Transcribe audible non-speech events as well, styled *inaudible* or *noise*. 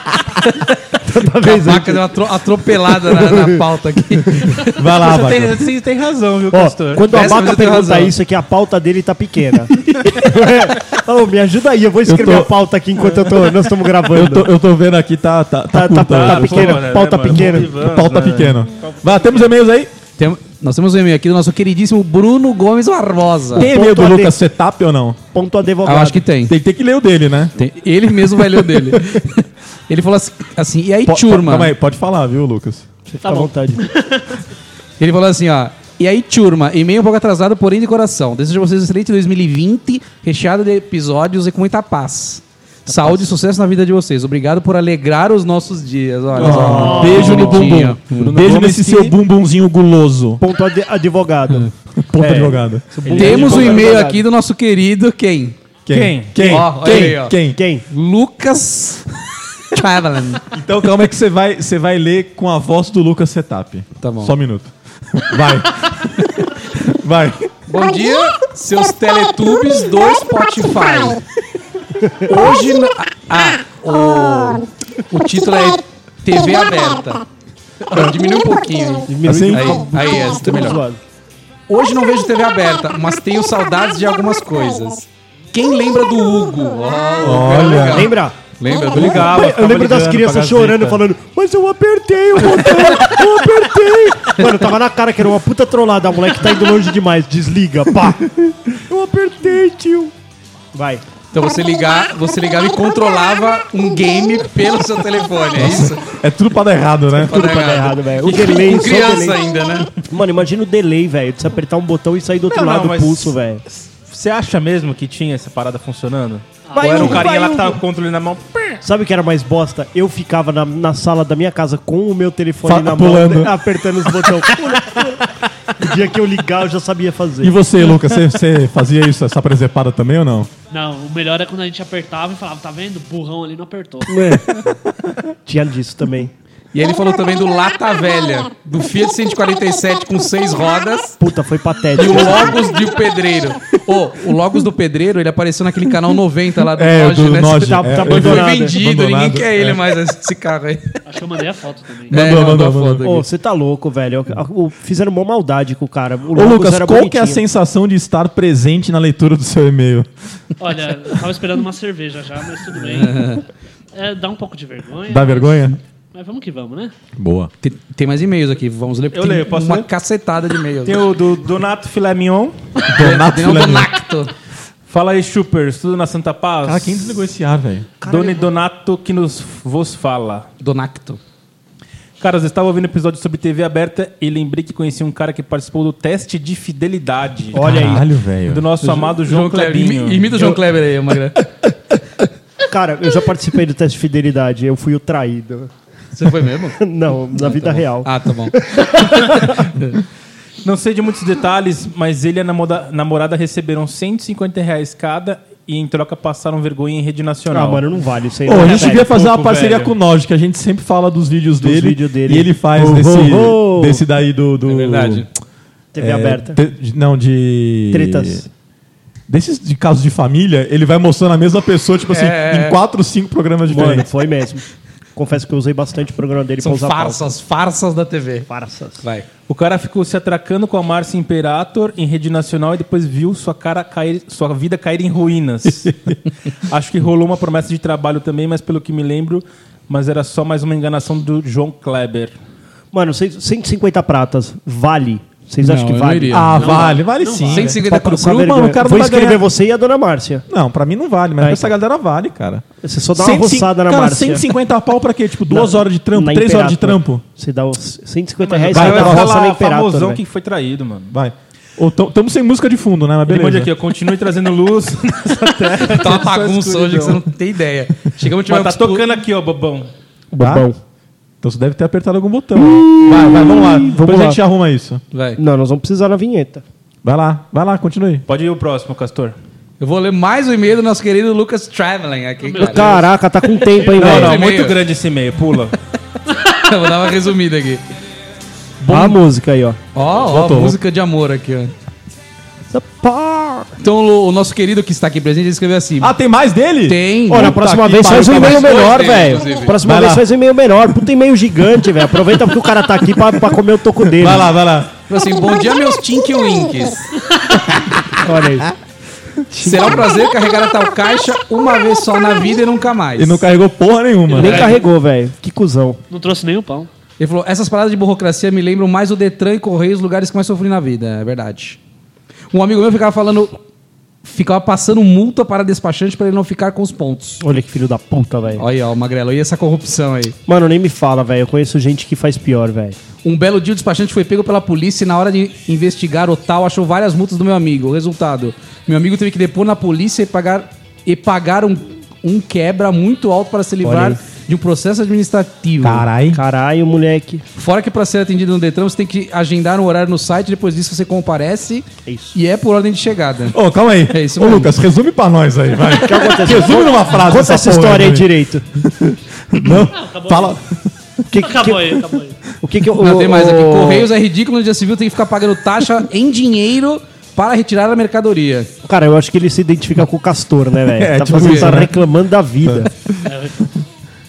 a Talvez então. vaca deu uma atro- atropelada na, na *laughs* pauta aqui. Vai lá, Você tem, Ah, vai. você tem razão, viu, Ó, Castor? quando a Dessa vez Baca eu tenho pergunta razão. isso, é que a pauta dele tá *laughs* pequena. Ô, me ajuda aí, eu vou escrever Eu tô- a pauta aqui enquanto eu tô- nós estamos gravando. Eu tô, eu tô vendo aqui, tá, tá, tá, Tá- tá- curto, tá né? pequeno, pauta mano? pequena. Bom vivan, O pau tá né? pequeno. Vai, temos e-mails aí? Tem- nós temos um e-mail aqui do nosso queridíssimo Bruno Gomes Barbosa. Tem e-mail do ponto Lucas Setup ou não? Ponto advogado. Ah, eu acho Tá que tem. Tem que ter que ler o dele, né? Tem- Ele mesmo vai ler o dele. *laughs* Ele falou assim, assim, e aí, Po- po- turma? Calma aí, pode falar, viu, Lucas? Tá Fica à vontade. Ele falou assim, ó. E aí, turma, e-mail um pouco atrasado, porém de coração. Desejo a vocês um excelente 2020, recheado de episódios e com muita paz. Saúde e sucesso na vida de vocês. Obrigado por alegrar os nossos dias. Olha, Oh, só. Um Beijo no Bonitinho. bumbum. Hum. Beijo Gomes nesse que- seu bumbumzinho guloso. Ponto ad- Hum, advogado. Ponta advogada. Temos um Ele é e-mail advogado. aqui do nosso querido quem? Quem? Quem? Ó, olha aí, ó. Quem? Quem? Quem? *laughs* Lucas Travelan. Então calma é que você vai, você vai ler com a voz do Lucas Setup. Tá bom. Só um minuto. Vai. vai. Bom dia, seus Teletubbies do Spotify. Hoje. na- Ah, o, o título é TV aberta. Não, Diminui um pouquinho. Assim? Aí, aí essa tá melhor. Zoado. Hoje não vejo TV aberta, mas tenho saudades de algumas coisas. Quem lembra do Hugo? Ó, Olha. Lembra? lembra do Eu Hugo? ligava, Eu ficava lembro das ligando crianças pra chorando, Gazeta. falando, mas eu apertei o botão, eu apertei. Mano, tava na cara que era uma puta trollada, a moleque tá indo longe demais, desliga, pá. Eu apertei, tio. Vai. Então você, ligar, você ligava e controlava um game pelo seu telefone, é isso? É tudo pra dar errado, né? Tudo Tá errado, velho. O delay, Com só o criança delay. ainda, né? Mano, imagina o delay, velho, de você apertar um botão e sair do outro Não, não, lado do mas- pulso, velho. Você acha mesmo que tinha essa parada funcionando? Vai, Ou era um Hugo, vai, carinha lá que Hugo. tava com o controle na mão. Sabe o que era mais bosta? Eu ficava na, na sala da minha casa com o meu telefone Fa- na pulando. mão, né, apertando os botões. *laughs* o dia que eu ligar, eu já sabia fazer. E você, Lucas, você, você fazia isso, essa presepada também ou não? Não, o melhor é quando a gente apertava e falava, tá vendo? Burrão ali não apertou. Tinha disso também. E ele falou também do Lata Velha, do Fiat 147 com seis rodas Puta, foi e o patético. Logos de Pedreiro. Ô, o Logos do Pedreiro, ele apareceu naquele canal 90 lá do É, Lodge, do né? Lodge, Tá- é, tá é, abandonado. abandonado, foi vendido, ninguém abandonado, quer ele é. mais, esse carro aí. Acho que eu mandei a foto também. *laughs* É, Mandou, mandou mandou, a mandou. foto aqui. Ô, você tá louco, velho. O- o- Fizeram uma maldade com o cara. O Ô, Logos Lucas, era qual que é a bonitinho. sensação de estar presente na leitura do seu e-mail? Olha, eu tava esperando uma cerveja já, mas tudo bem. É, dá um pouco de vergonha. Dá vergonha? Mas vamos que vamos, né? Boa. Tem, tem mais e-mails aqui, vamos ler. porque Eu tem leio, posso Uma ler? cacetada de e-mails. um Tem o do Donato Filé Mignon. Donato Tem o do Filani. Lacto. Fala aí, Choopers, tudo na Santa Paz? Cara, quem desligou esse ar, velho? Dona e Donato que nos vos fala. Donacto. Caras, eu estava ouvindo um episódio sobre TV aberta e lembrei que conheci um cara que participou do teste de fidelidade. Olha aí. Caralho, velho. Do nosso amado João, João Kleber. Clebinho. Imi- Imita o João Kleber *laughs* aí, Magrã. Cara, eu já participei do teste de fidelidade. Eu fui o traído. *laughs* Você foi mesmo? Não, na Então, vida real. Ah, tá bom. Não sei de muitos detalhes, mas ele e a namoda- namorada receberam 150 reais cada e em troca passaram vergonha em rede Ah, nacional. mano, não vale isso aí. Ô, não, É a gente velho. devia fazer uma pouco, parceria velho. com o Nod, que a gente sempre fala dos vídeos Dos dele, vídeos dele. E ele faz Ho, ho, desse, ho. desse daí do. do verdade. TV é, aberta. te- de- não, de. Tretas. Desses de casos de família, ele vai mostrando a mesma pessoa, tipo assim, É. em quatro, cinco programas Mano, diferentes. foi mesmo. Confesso que eu usei bastante o programa dele São pra usar pauta. farsas, farsas da TV. Farsas. Vai. O cara ficou se atracando com a Márcia Imperator em rede nacional e depois viu sua, cara cair, sua vida cair em *laughs* ruínas. Acho que rolou uma promessa de trabalho também, mas pelo que me lembro, mas era só mais uma enganação do João Kleber. Mano, cês- 150 pratas. Vale. Vocês acham que eu vale? não iria. Ah, vale, vale sim. 150 Pra- pro pra- cru, mano, Vergonha. o cara Vou não vai escrever ganhar- você e a dona Márcia. Não, pra mim não vale, mas Ah, pra essa galera vale, cara. Você só dá uma 150 roçada na cara, Márcia. 150 pau pra quê? Tipo, Na- duas horas de trampo, na três horas de Imperator. trampo? Você dá os 150 reais Vai, você vai dá Vai uma falar, roça na falar Imperator, famosão velho. que foi traído, mano. Vai. Ou estamos sem música de fundo, né? Mas Ele beleza. manda aqui, ó, continue trazendo *laughs* luz. Tá uma bagunça escuridão. hoje que você não tem ideia. Chegamos então. Mas tá tocando aqui, ó, bobão. Bobão. Então você deve ter apertado algum botão. Vai, vai, vamos lá. Depois lá. a gente arruma isso. Vai. Não, nós vamos precisar na vinheta. Vai lá, vai lá, continue. Pode ir o próximo, Castor. Eu vou ler mais um e-mail do nosso querido Lucas Traveling aqui. cara. Caraca, tá com tempo, hein, Não, velho? não, e-mail. muito grande esse e-mail, pula. *laughs* Eu vou dar uma resumida aqui. Olha a música aí, ó. Ó, ó, música de amor aqui, ó. Então o, o nosso querido que está aqui presente ele escreveu assim. Ah, tem mais dele? Tem. Ó, na Puta próxima que vez pariu, faz um tá e-mail mais melhor, dois deles, velho. inclusive. Próxima Vai vez lá. faz um e-mail menor. Puta e-mail gigante, velho. Aproveita porque o cara tá aqui pra, pra comer o toco dele. Vai lá, vai lá. Falou assim, bom dia meus Tinky Winks. Olha aí. Será um prazer carregar a tal caixa uma vez só na vida e nunca mais. Ele não carregou porra nenhuma. Nem carregou, velho. Que cuzão. Não trouxe nenhum pão. Ele falou, essas paradas de burocracia me lembram mais o Detran e Correios, lugares que mais sofri na vida. É verdade. Um amigo meu ficava falando ficava passando multa para despachante para ele não ficar com os pontos. Olha que filho da puta, velho. Olha aí, ó, o Magrelo, e essa corrupção aí. Mano, nem me fala, velho. Eu conheço gente que faz pior, velho. Um belo dia o despachante foi pego pela polícia e na hora de investigar o tal achou várias multas do meu amigo. O resultado, meu amigo teve que depor na polícia e pagar, e pagar um, um quebra muito alto para se livrar de um processo administrativo. Carai. Caralho, moleque. Fora que para ser atendido no Detran você tem que agendar um horário no site, depois disso você comparece É isso. e é por ordem de chegada. Ô, calma aí. É isso Ô, mesmo. Lucas, resume pra nós aí, vai. O que aconteceu? Resume numa frase Conta essa porra história aí pra mim. direito. Não, fala... Que, Acabou que, aí, acabou aí. o que que o, Não tem mais aqui. o- Correios é ridículo no dia civil, tem que ficar pagando *laughs* taxa em dinheiro para retirar a mercadoria. Cara, eu acho que ele se identifica com o Castor, né, velho? É, tá tipo fazendo- isso, tá né? reclamando da vida.